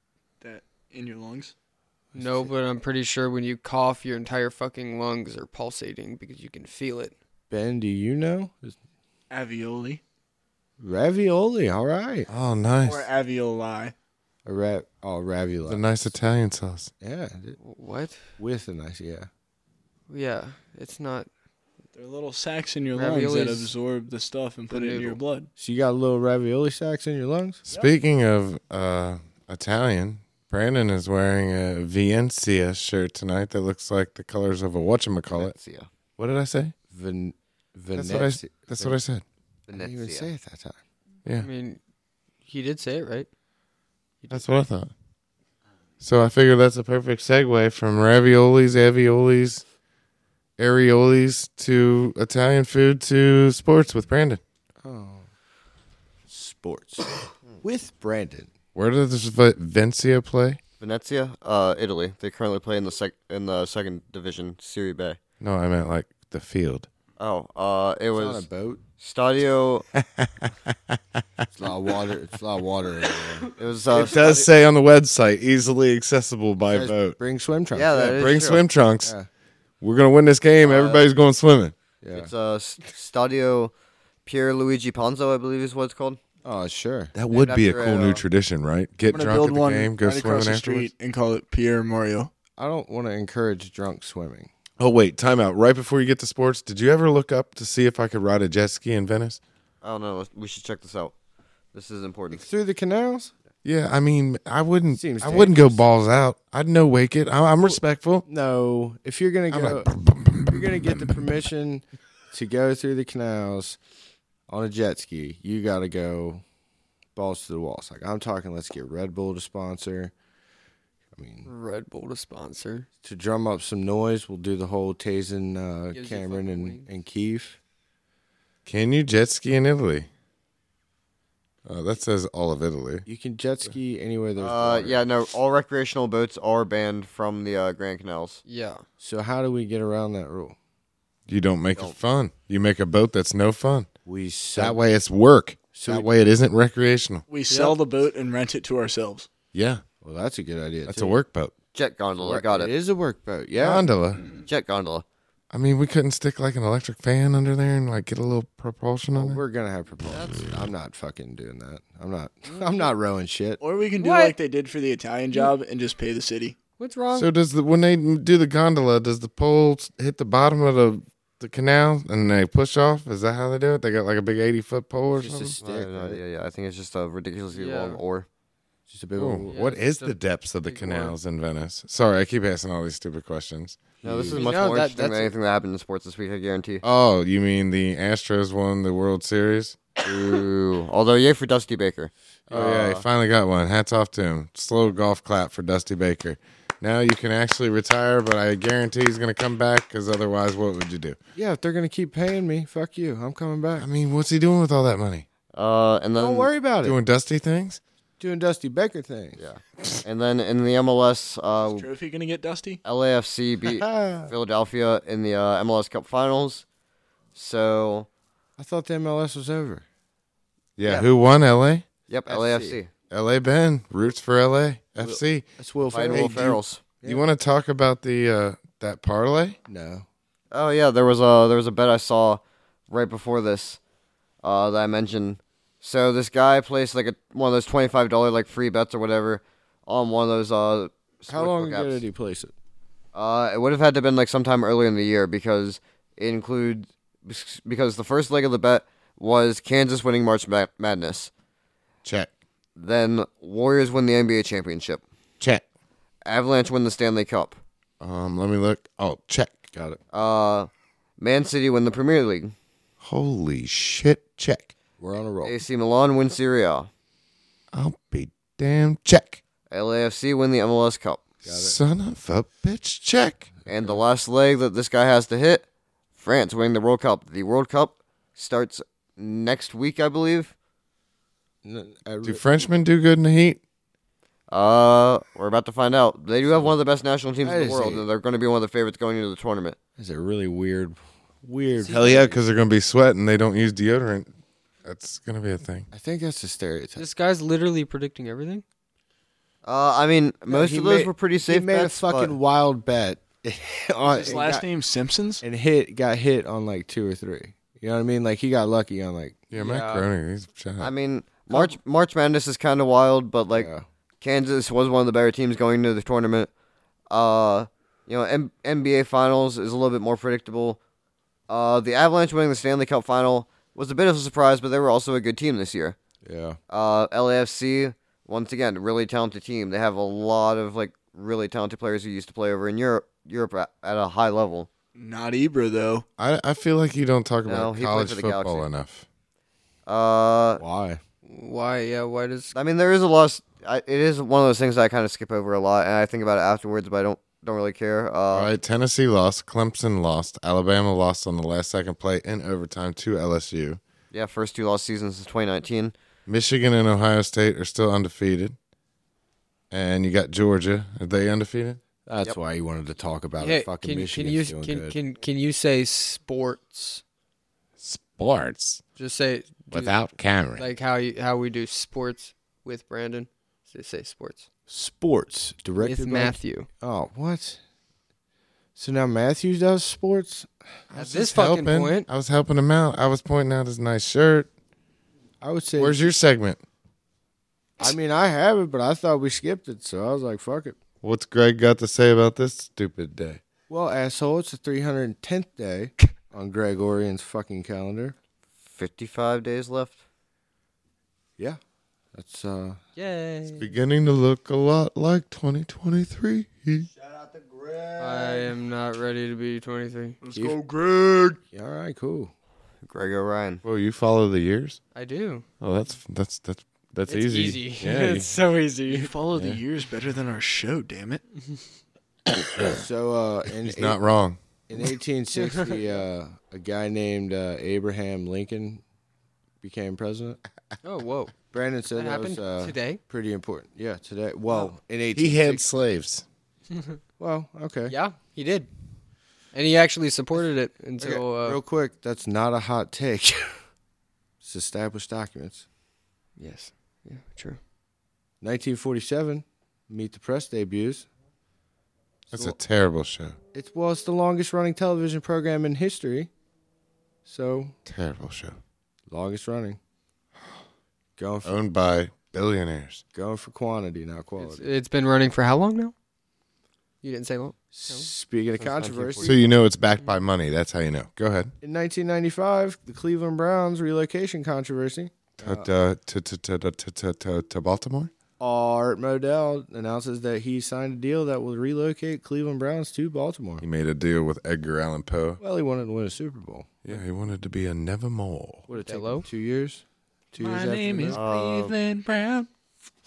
that in your lungs? No, but I'm pretty sure when you cough, your entire fucking lungs are pulsating because you can feel it. Ben, do you know? Is- Alveoli Ravioli. All right. oh nice, or alveoli. A ra- oh, ravioli. the nice Italian sauce. yeah. th- What? With a nice. Yeah. Yeah, it's not. They're little sacs in your lungs that Ravioli's absorb the stuff and put it in your noodle. blood. So you got little ravioli sacks in your lungs? Speaking of uh, Italian, Brandon is wearing a Viencia shirt tonight that looks like the colors of a whatchamacallit. Venetia. What did I say? Ven- That's what I, Venezia. that's what I said. didn't even say Venetia. it that time. Yeah. I mean, he did say it right. That's what I thought. So I figure that's a perfect segue from raviolis, aviolis, areolis to Italian food to sports with Brandon. Sports with Brandon. Where does this Vi- Vencia play? Venezia, uh, Italy. They currently play in the sec in the second division, Serie B. No, I meant like the field. Oh, uh, it It's on was a boat. Stadio. It's a lot of water. It's a lot of water. over there. It was uh, It does say on the website easily accessible by Guys, boat. Bring swim trunks. Yeah, that is Bring true. swim trunks. Yeah. We're gonna win this game. Everybody's going swimming. Yeah. It's uh, S- Stadio Pierluigi Ponzo, I believe is what it's called. oh, sure. That would be a after, cool new uh, tradition, right? Get I'm gonna drunk build at the one game, go right swimming across the afterwards. street and call it Pierre Mario. I don't want to encourage drunk swimming. Oh wait, time out. Right before you get to sports, did you ever look up to see if I could ride a jet ski in Venice? I don't know. We should check this out. This is important. Through the canals? Yeah, I mean, I wouldn't. Seems I wouldn't go dangerous. balls out. I'd no wake it. I, I'm respectful. No. If you're gonna I'm go, like, if you're gonna get the permission to go through the canals on a jet ski. You gotta go balls to the walls. Like I'm talking. Let's get Red Bull to sponsor. I mean, Red Bull to sponsor. to drum up some noise, we'll do the whole tasing Gives uh, you Cameron fucking and wings. and Keith. Can you jet ski in Italy? Uh, that says all of Italy. You can jet ski anywhere there's Uh, water. yeah, no. All recreational boats are banned from the uh, Grand Canals. Yeah. So how do we get around that rule? You don't make it fun. You make a boat that's no fun. We That sub- way, it's work. So that we- way, it isn't recreational. We sell the boat and rent it to ourselves. Yeah, Well, that's a good idea. that's too. a work boat. Jet gondola. Got It it. is a work boat. Yeah. Gondola. Jet gondola. I mean, we couldn't stick like an electric fan under there and like get a little propulsion on it. We're gonna have propulsion. I'm not fucking doing that. I'm not. I'm not rowing shit. Or we can do What? like they did for the Italian job and just pay the city. What's wrong? So does the when they do the gondola, does the pole s- hit the bottom of the the canal and they push off? Is that how they do it? They got like a big eighty foot pole or Just a something. stick. Yeah, no, right? yeah, yeah. I think it's just a ridiculously Yeah. long oar. Just a big. Oh, old- Yeah, what it's is the the depths of the big canals in Venice? Sorry, I keep asking all these stupid questions. No, this is You much know, more that- interesting that's than a- anything that happened in sports this week. I guarantee. Oh, you mean the Astros won the World Series? Ooh. Although, yay for Dusty Baker. Oh yeah, Uh. he finally got one. Hats off to him. Slow golf clap for Dusty Baker. Now you can actually retire, but I guarantee he's going to come back because otherwise, what would you do? Yeah. If they're gonna keep paying me, fuck you. I'm coming back. I mean, what's he doing with all that money? Uh, and then Don't worry about it. Doing Dusty things? Doing Dusty Baker things. Yeah. And then in the MLS, uh, Trophy gonna get dusty? LAFC Uh, beat Philadelphia in the uh, MLS Cup Finals. So, I thought the MLS was over. yeah. Who won? L.A. yep, FC. LAFC. LA Ben roots for LA FC. That's Will Fighting Ferrell. Will Ferrell's. You want to talk about the uh, that parlay? No. Oh yeah, there was a there was a bet I saw right before this uh, that I mentioned. So this guy placed like a one of those twenty five dollar like free bets or whatever on one of those. Uh, How sportsbook long apps. ago did he place it? Uh, it would have had to been like sometime earlier in the year because it include because the first leg of the bet was Kansas winning March Ma- Madness, Check. then Warriors win the NBA championship, Check. Avalanche win the Stanley Cup, Um, let me look. Oh, check. Got it. uh, Man City win the Premier League, Holy shit. Check. We're on a roll. AC Milan win Serie A, I'll be damn check. LAFC win the MLS Cup, Son of a bitch. Check. and the last leg that this guy has to hit, France winning the World Cup. The World Cup starts next week, I believe. N- I Do re- Frenchmen do good in the heat? Uh, we're about to find out. They do have one of the best national teams I in the world, see. and they're going to be one of the favorites going into the tournament. That's a really weird, weird. Hell yeah, because they're gonna be sweating. They don't use deodorant. That's gonna be a thing. I think that's a stereotype. This guy's literally predicting everything. Uh, I mean, most He of those made- were pretty He safe made bets, a but fucking wild bet. on, His and last got- name Simpsons. and hit got hit on like two or three. You know what I mean? Like he got lucky on like Yeah, Matt Groening, he's shut I up. mean, March March Madness is kind of wild, but like Oh. Yeah. Kansas was one of the better teams going into the tournament. Uh, you know, M- NBA Finals is a little bit more predictable. Uh, the Avalanche winning the Stanley Cup final was a bit of a surprise, but they were also a good team this year. yeah. Uh, LAFC, once again, really talented team. They have a lot of like really talented players who used to play over in Europe, Europe at, at a high level. Not Ibra though. I, I feel like you don't talk No, about he played college for the football Galaxy. enough. Uh, Why? Why? Yeah. Why does? I mean, there is a lot. I, it is one of those things I kind of skip over a lot, and I think about it afterwards, but I don't don't really care. All Uh, right, Tennessee lost, Clemson lost, Alabama lost on the last second play in overtime to LSU. yeah, first two lost seasons since 2019. Michigan and Ohio State are still undefeated. And you got Georgia. Are they undefeated? That's why he wanted to talk about Hey, it. Fucking can, can Michigan's you doing can, good. can can you say sports? Sports Just say do- Cameron. like how you how we do sports with Brandon. Just say sports sports directed with by- Matthew. Oh, what? So now Matthew does sports. I was At this just fucking helping. point, I was helping him out. I was pointing out his nice shirt. I would say. Where's your segment? I mean, I have it, but I thought we skipped it, so I was like, "Fuck it." What's Greg got to say about this stupid day? Well, asshole, it's the 310th day on Gregorian's fucking calendar. 55 days left. Yeah, that's uh, yay! Beginning to look a lot like 2023. I am not ready to be 23. Let's go, Greg. yeah, all right, cool. Greg O'Ryan. Well, you follow the years. I do. Oh, that's that's that's that's It's easy. easy. Yeah, it's so easy. You follow the years better than our show, damn it. So uh, in he's not wrong. In 1860, uh, a guy named uh, Abraham Lincoln became president. Oh whoa! Brandon said That that, happened was uh, today. pretty important. Yeah, today. Well, in 1860. He had slaves. Well, okay. Yeah, he did, and he actually supported it until Okay, uh, Real quick, that's not a hot take. it's established documents. yes, yeah, true. 1947, Meet the Press debuts. That's a terrible show. It was the longest running television program in history. So, Terrible show. longest running. Going for, Owned by billionaires. going for quantity, not It's, quality. it's been running for how long now? You didn't say long. Speaking of controversy, So you know it's backed by money. That's how you know. Go ahead. In 1995, the Cleveland Browns relocation controversy. To- to- to- to- to- to- to- to- To Baltimore. Art Modell announces that he signed a deal that will relocate Cleveland Browns to Baltimore. He made a deal with Edgar Allan Poe. Well, he wanted to win a Super Bowl. Yeah, he wanted to be a Nevermore. Would it take Hello? him two years? Two years after that? Cleveland Brown.